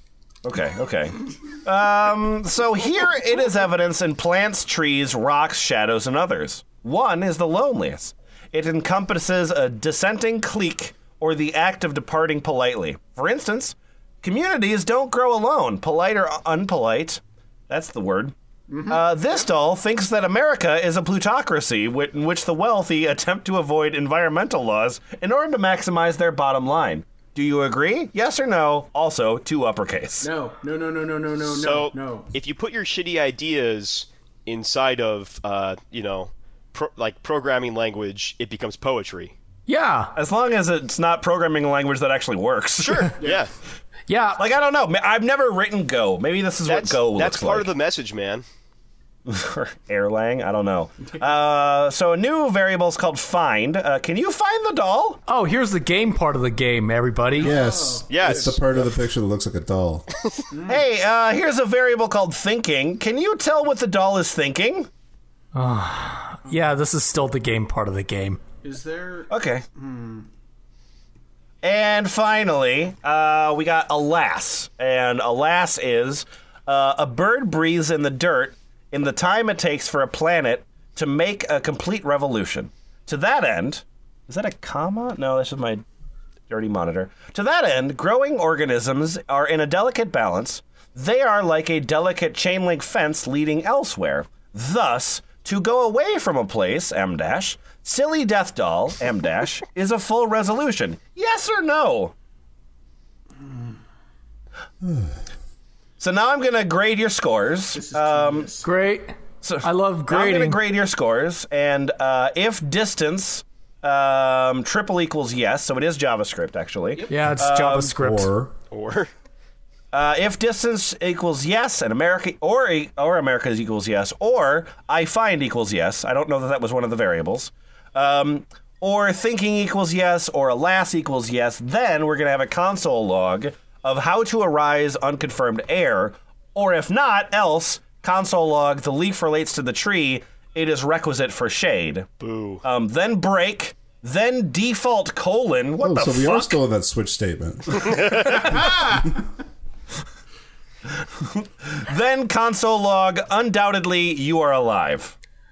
Okay, okay. Um, so here it is evidence in plants, trees, rocks, shadows, and others. One is the loneliest. It encompasses a dissenting clique or the act of departing politely. For instance, communities don't grow alone, polite or unpolite. That's the word. Uh, this doll thinks that America is a plutocracy whi- in which the wealthy attempt to avoid environmental laws in order to maximize their bottom line. Do you agree? Yes or no? Also, two uppercase. No, no, no, no, no, no, no, So no. if you put your shitty ideas inside of uh, you know, pro- like programming language, it becomes poetry. Yeah, As long as it's not programming language that actually works. Sure. Yeah, yeah. like I don't know. Ma- I've never written Go. Maybe this is that's what Go that's looks part like. of the message, man. or Erlang. I don't know. Uh, so a new variable is called find. Uh, can you find the doll? Oh, here's the game part of the game, everybody. Yes. Yes. It's the part of the picture that looks like a doll. Hey, uh, here's a variable called thinking. Can you tell what the doll is thinking? Yeah, this is still the game part of the game. Is there? Okay. And finally, uh, we got alas, and alas is uh, a bird breathes in the dirt in the time it takes for a planet to make a complete revolution. To that end, is that a comma? No, that's just my dirty monitor. To that end, growing organisms are in a delicate balance. They are like a delicate chain link fence leading elsewhere. Thus, to go away from a place, M dash, silly death doll, M dash, is a full resolution. Yes or no? Hmm. so now I'm going to grade your This scores. is Um, genius. Great. I love now I'm going to grading. grade your scores, and uh, if distance um, triple equals yes, so it is JavaScript actually. yeah, it's Um, JavaScript. or Or Uh, if distance equals yes, and America or e, or America equals yes, or I find equals yes. I don't know that that was one of the variables. Um, or thinking equals yes, or alas equals yes. Then we're gonna have a console log of how to arise unconfirmed error, or if not, else console log the leaf relates to the tree. It is requisite for shade. Boo. Um, then break. Then default colon. What oh, the so fuck? we are still in that switch statement. Then console log. Undoubtedly, you are alive.